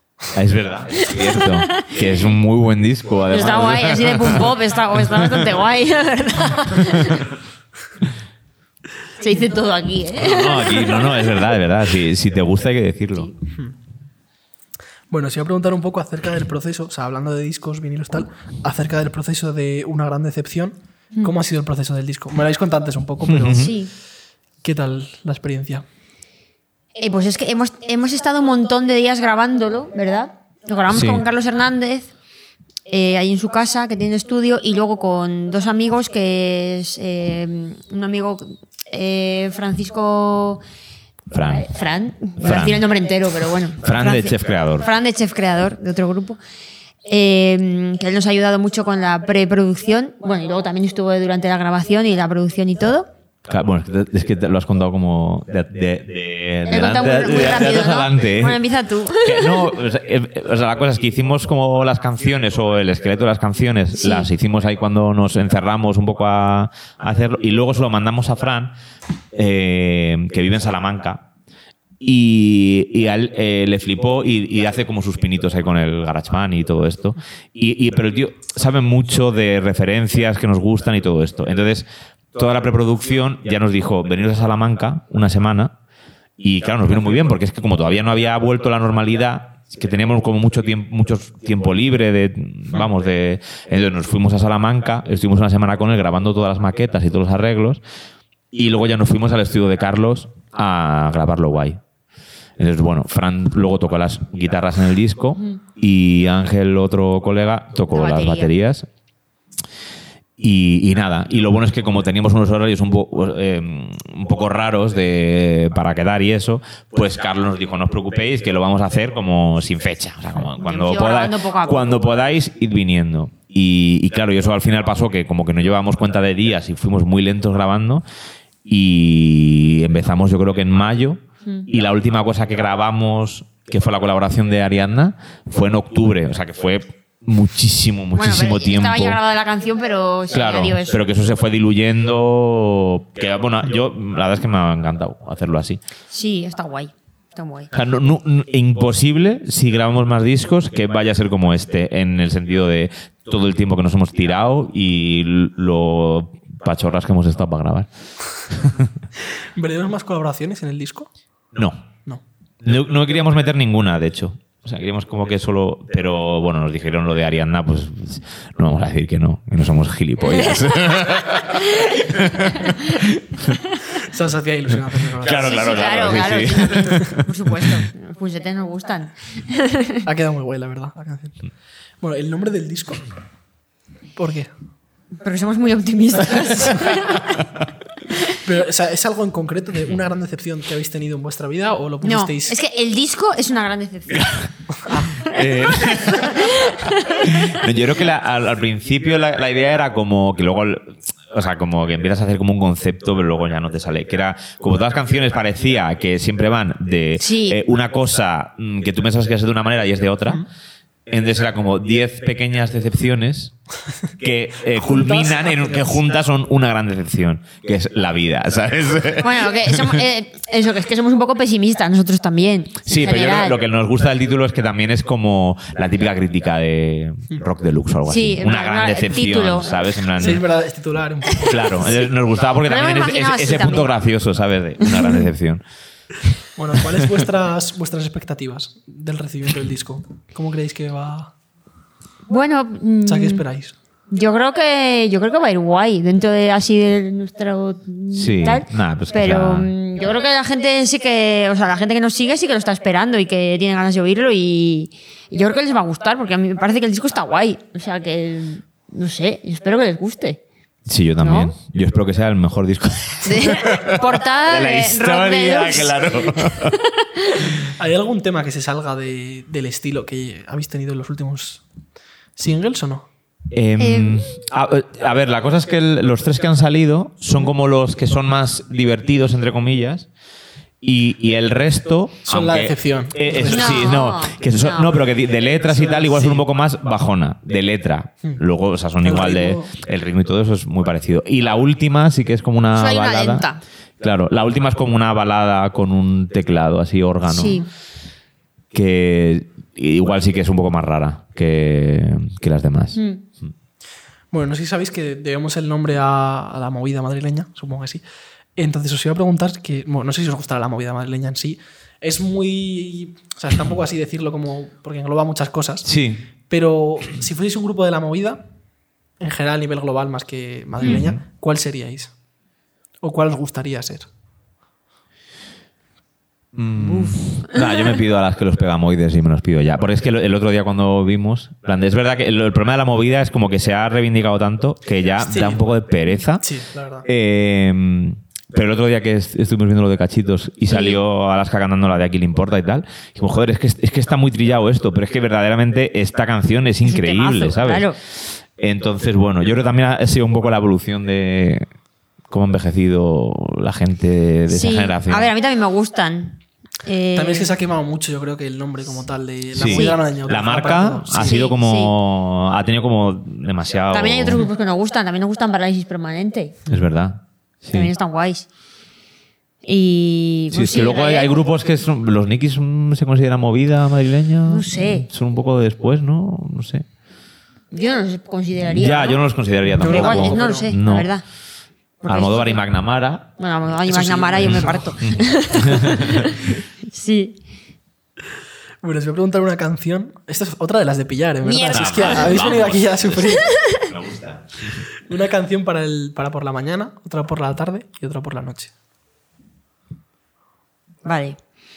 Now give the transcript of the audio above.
Es verdad, es cierto. que es un muy buen disco, además. Está guay, así de pum pop, está, está bastante guay, la verdad. Se dice todo aquí, ¿eh? No, no, aquí- no, no, es verdad, es verdad. Si, si te gusta hay que decirlo. Bueno, os iba a preguntar un poco acerca del proceso, o sea, hablando de discos, vinilos, tal, acerca del proceso de una gran decepción. ¿Cómo ha sido el proceso del disco? Me lo habéis contado antes un poco, pero Mm. Sí. ¿qué tal la experiencia? Eh, pues es que hemos, hemos estado un montón de días grabándolo, ¿verdad? Lo grabamos Sí. con Carlos Hernández, eh, ahí en su casa, que tiene estudio, y luego con dos amigos, que es eh, un amigo eh, Francisco... Fran. eh, Fran, Voy a Fran. decir el nombre entero, pero bueno. Fran de Chef Creador. Fran de Chef Creador, de otro grupo. eh, que él nos ha ayudado mucho con la preproducción. Bueno, y luego también estuvo durante la grabación y la producción y todo. Ca- Bueno, es que te- es que te lo has contado como de, de, de, He delante- contado muy- muy de- de rápido, atrás ¿no? adelante. ¿eh? Bueno, empieza tú. Que no, o sea, eh, eh, o sea, la cosa es que hicimos como las canciones o el esqueleto de las canciones, Sí. las hicimos ahí cuando nos encerramos un poco a, a hacerlo y luego se lo mandamos a Fran, eh, que vive en Salamanca. Y, y a él eh, le flipó y, y hace como sus pinitos ahí con el GarageBand y todo esto. Y, y- pero el tío sabe mucho de referencias que nos gustan y todo esto. Entonces, toda la preproducción ya nos dijo, veniros a Salamanca una semana. Y claro, nos vino muy bien porque es que como todavía no había vuelto la normalidad, que teníamos como mucho tiempo, mucho tiempo libre de, vamos, de, entonces nos fuimos a Salamanca, estuvimos una semana con él grabando todas las maquetas y todos los arreglos y luego ya nos fuimos al estudio de Carlos a grabarlo guay. Entonces, bueno, Fran luego tocó las guitarras en el disco y Ángel, otro colega, tocó La las batería. baterías. Y, y nada, y lo bueno es que como teníamos unos horarios un, po- eh, un poco raros de, para quedar y eso, pues Carlos nos dijo, no os preocupéis, que lo vamos a hacer como sin fecha, o sea, como cuando, Yo grabando poda- poco a poco. cuando podáis, id viniendo. Y, y claro, y eso al final pasó que como que no llevábamos cuenta de días y fuimos muy lentos grabando y empezamos yo creo que en mayo Mm. y la última cosa que grabamos, que fue la colaboración de Ariadna, fue en octubre, o sea que fue muchísimo, muchísimo bueno, pero tiempo. Estaba ya grabada la canción, pero se Claro, añadió eso. pero que eso se fue diluyendo. Que, bueno, yo la verdad es que me ha encantado hacerlo así. Sí, está guay. Está guay. O sea, no- no- no- imposible si grabamos más discos que vaya a ser como este, en el sentido de todo el tiempo que nos hemos tirado y lo pachorras que hemos estado para grabar. ¿Veremos más colaboraciones en el disco? No, No. no, no queríamos meter ninguna, de hecho. O sea, queríamos como que solo. Pero bueno, nos dijeron lo de Ariadna, pues no vamos a decir que no, que no somos gilipollas. O sea, os hacía ilusión hacer colaboraciones. Claro, Sí, claro, sí, claro, sí, sí. Por supuesto. Los pulsetes nos gustan. Ha quedado muy guay, la verdad, la canción. Bueno, el nombre del disco. ¿Por qué? Pero somos muy optimistas. Pero, o sea, ¿Es algo en concreto de una gran decepción que habéis tenido en vuestra vida o lo No, pusisteis? es que el disco es una gran decepción. Eh, no, yo creo que la- al, al principio la, la idea era como que luego, el- o sea, como que empiezas a hacer como un concepto, pero luego ya no te sale. Que era como todas las canciones parecía que siempre van de Sí. eh, una cosa mm, que tú pensabas que iba a ser de una manera y es de otra. Entonces era como 10 pequeñas decepciones que eh, culminan en que juntas son una gran decepción, que es la vida, ¿sabes? Bueno, que somos, eh, eso, que es que somos un poco pesimistas nosotros también. Sí, en pero yo creo que general. lo que nos gusta del título es que también es como la típica crítica de Rock Deluxe o algo Sí, así. en Una plan, gran una- decepción, título. ¿sabes? En plan- Sí, es verdad, es titular un poco. Claro, entonces nos gustaba porque Pero también me es- es- imaginaba así ese punto también. gracioso, ¿sabes? De una gran decepción. Bueno, ¿cuáles vuestras vuestras expectativas del recibimiento del disco? ¿Cómo creéis que va? Bueno, O sea, ¿qué mm, esperáis? yo creo que yo creo que va a ir guay dentro de así de nuestro mm, Sí, tal. nada, pues quizá- pero mm, yo creo que la gente sí que, o sea, la gente que nos sigue sí que lo está esperando y que tiene ganas de oírlo y, y yo creo que les va a gustar porque a mí me parece que el disco está guay, o sea que no sé, espero que les guste. Sí, yo también. también. ¿No? Yo espero que sea el mejor disco Portada de la Ah, de Rock historia, Deluxe. claro. ¿Hay algún tema que se salga de- del estilo que habéis tenido en los últimos singles o no? Em, Em. a, a ver, la cosa es que el- los tres que han salido son como los que son más divertidos, entre comillas. Y, y el resto. Son la decepción. Eh, eso No, sí, no, que eso- no. no, pero que di- de letras y tal, igual son un poco más bajona, de letra. Luego, o sea, son Hmm. El igual de. ritmo. El ritmo y todo eso es muy parecido. Y la última sí que es como una Solo hay una balada. lenta. Claro, la Ah, última es como una balada con un teclado, así órgano Sí. que igual sí que es un poco más rara que, que las demás. Mm. Bueno, no sé si sabéis que debemos el nombre a, a la movida madrileña, supongo que sí. Entonces os iba a preguntar que, bueno, no sé si os gustará la movida madrileña en sí. Es muy, o sea, está un poco así decirlo como, porque engloba muchas cosas. Sí. Pero si fueseis un grupo de la movida, en general a nivel global más que madrileña, ¿cuál seríais? ¿O cuál os gustaría ser? Nah, yo me pido a las que los pegamoides y me los pido ya. Porque es que lo- el otro día cuando vimos. en plan, Es verdad que el, el problema de la movida es como que se ha reivindicado tanto que ya Sí. da un poco de pereza. Sí, la verdad. Eh, pero el otro día que est- estuvimos viendo lo de cachitos y salió Alaska cantando la de Aquí le importa y tal, dijimos, joder, es que, es que está muy trillado esto, pero es que verdaderamente esta canción es un increíble, temazo, ¿sabes? claro. Entonces, bueno, yo creo que también ha sido un poco la evolución de cómo ha envejecido la gente de esa Sí. generación. A ver, a mí también me gustan. Eh, También es que se ha quemado mucho, yo creo que el nombre como tal de la Sí. movida madrileña. La marca ha Sí. sido como. Ha tenido como demasiado. También hay otros grupos que nos gustan, también nos gustan Parálisis Permanente. Es verdad. Sí. También están guays. Y. Sí, pues es que sí, luego hay, en hay realidad- grupos que son. Los Nikis mm, se considera movida madrileña. No sé. Son un poco después, ¿no? No sé. Yo no los consideraría. Ya, yo no los consideraría Pero tampoco. Igual, tampoco, no pero lo sé, no. la verdad. Porque Almodóvar y Magnamara. Bueno, a mí Eso sí. Magnamara yo me parto. sí. Bueno, os voy a preguntar una canción. Esta es otra de las de pillar, en verdad. Mierda. Si es que habéis venido aquí a sufrir. Una canción para, el, para por la mañana, otra por la tarde y otra por la noche. Vale.